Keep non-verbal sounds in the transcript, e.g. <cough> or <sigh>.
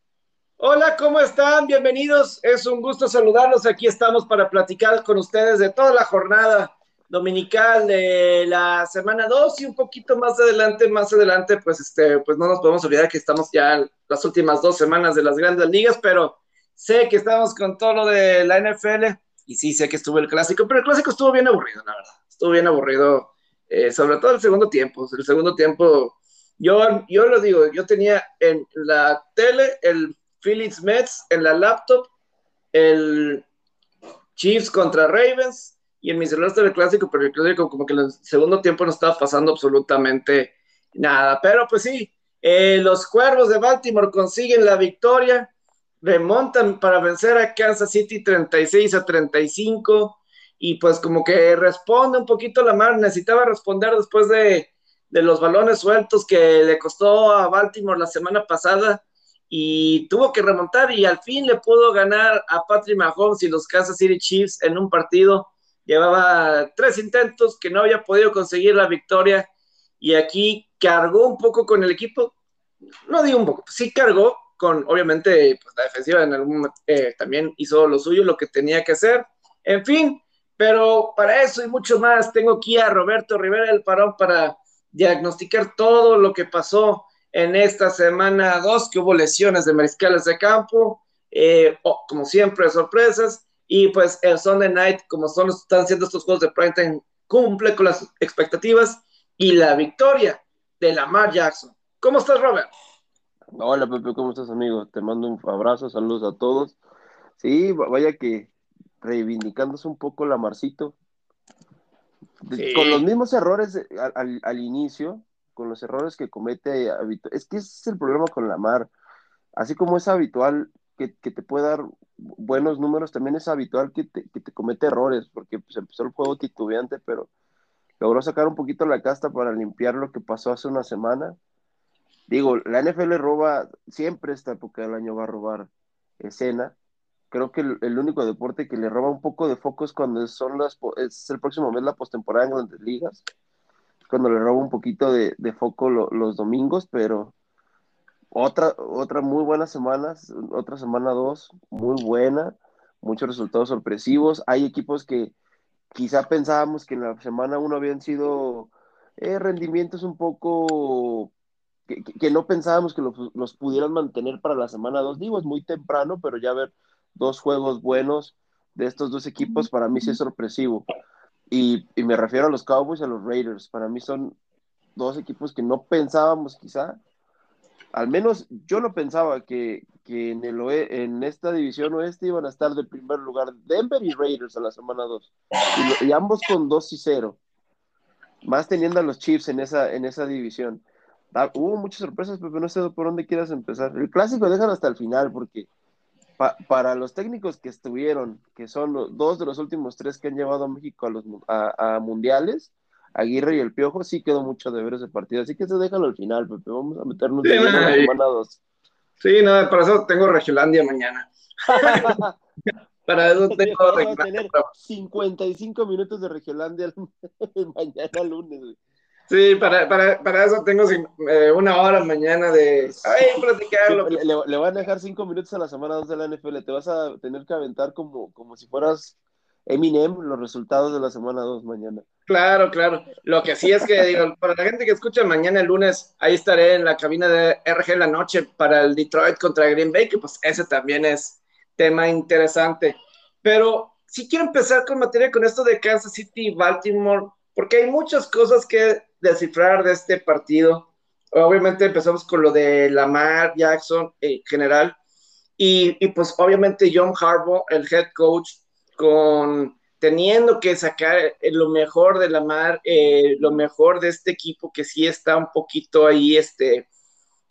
Hola, ¿cómo están? Bienvenidos. Es un gusto saludarlos. Aquí estamos para platicar con ustedes de toda la jornada dominical de la semana 2 y un poquito más adelante, más adelante, pues este, pues no nos podemos olvidar que estamos ya en las últimas dos semanas de las grandes ligas, pero sé que estamos con todo lo de la NFL y sí sé que estuvo el clásico, pero el clásico estuvo bien aburrido, la verdad estuvo bien aburrido, eh, sobre todo el segundo tiempo. El segundo tiempo, yo, yo lo digo, yo tenía en la tele el Phillies Mets, en la laptop el Chiefs contra Ravens y en mi celular estaba el clásico, pero el como que en el segundo tiempo no estaba pasando absolutamente nada. Pero pues sí, eh, los Cuervos de Baltimore consiguen la victoria, remontan para vencer a Kansas City 36 a 35 y pues como que responde un poquito la mar, necesitaba responder después de, los balones sueltos que le costó a Baltimore la semana pasada y tuvo que remontar y al fin le pudo ganar a Patrick Mahomes y los Kansas City Chiefs en un partido. Llevaba tres intentos que no había podido conseguir la victoria y aquí cargó un poco con el equipo, no digo un poco, sí cargó con, obviamente, pues la defensiva en algún eh, también hizo lo suyo, lo que tenía que hacer. En fin, pero para eso y mucho más, tengo aquí a Roberto Rivera del Parón para diagnosticar todo lo que pasó en esta semana 2, que hubo lesiones de mariscales de campo, eh, como siempre, sorpresas, y pues el Sunday Night, como son, están siendo estos juegos de primetime, cumple con las expectativas y la victoria de Lamar Jackson. ¿Cómo estás, Robert? Hola, Pepe, ¿cómo estás, amigo? Te mando un abrazo, saludos a todos. Sí, vaya que reivindicándose un poco la Marcito. Con los mismos errores al, inicio, con los errores que comete Es que ese es el problema con la Mar. Así como es habitual que, te puede dar buenos números, también es habitual que te, comete errores, porque pues, empezó el juego titubeante, pero logró sacar un poquito la casta para limpiar lo que pasó hace una semana. Digo, la NFL roba, siempre esta época del año va a robar escena, creo que el, único deporte que le roba un poco de foco es cuando son las, es el próximo mes la postemporada en grandes ligas, cuando le roba un poquito de, foco los domingos, pero otra, otra muy buena semana, otra semana dos, muy buena, muchos resultados sorpresivos. Hay equipos que quizá pensábamos que en la semana uno habían sido eh, rendimientos un poco que, no pensábamos que los, los, pudieran mantener para la semana dos. Digo, es muy temprano, pero ya ver dos juegos buenos de estos dos equipos, para mí sí es sorpresivo. Y, me refiero a los Cowboys y a los Raiders. Para mí son dos equipos que no pensábamos quizá. Al menos yo no pensaba que, en, el en esta división oeste iban a estar de primer lugar Denver y Raiders a la semana 2. Y, ambos con 2 y 0. Más teniendo a los Chiefs en esa, en esa división. Ah, hubo muchas sorpresas, pero no sé por dónde quieras empezar. El clásico dejan hasta el final porque para los técnicos que estuvieron, que son los, dos de los últimos tres que han llevado a México a los a, mundiales, Aguirre y el Piojo, sí quedó mucho de ver ese partido. Así que se déjalo al final, Pepe. Vamos a meternos en la semana dos. Sí, nada, para eso tengo Regiolandia mañana. <laughs> para eso tengo Vamos a tener 55 minutos de Regiolandia <laughs> mañana lunes. Sí, para, para, para eso tengo eh, una hora mañana de ay, platicarlo. le, le, van a dejar cinco minutos a la semana 2 de la NFL. Te vas a tener que aventar como, como si fueras Eminem los resultados de la semana 2 mañana. Claro, claro. Lo que sí es que, digo, para la gente que escucha mañana el lunes, ahí estaré en la cabina de RG la noche para el Detroit contra Green Bay, que pues ese también es tema interesante. Pero sí quiero empezar con materia con esto de Kansas City y Baltimore, porque hay muchas cosas que descifrar de este partido. Obviamente empezamos con lo de Lamar Jackson en general y, pues obviamente John Harbaugh, el head coach, con teniendo que sacar lo mejor de Lamar, eh, lo mejor de este equipo que sí está un poquito ahí, este,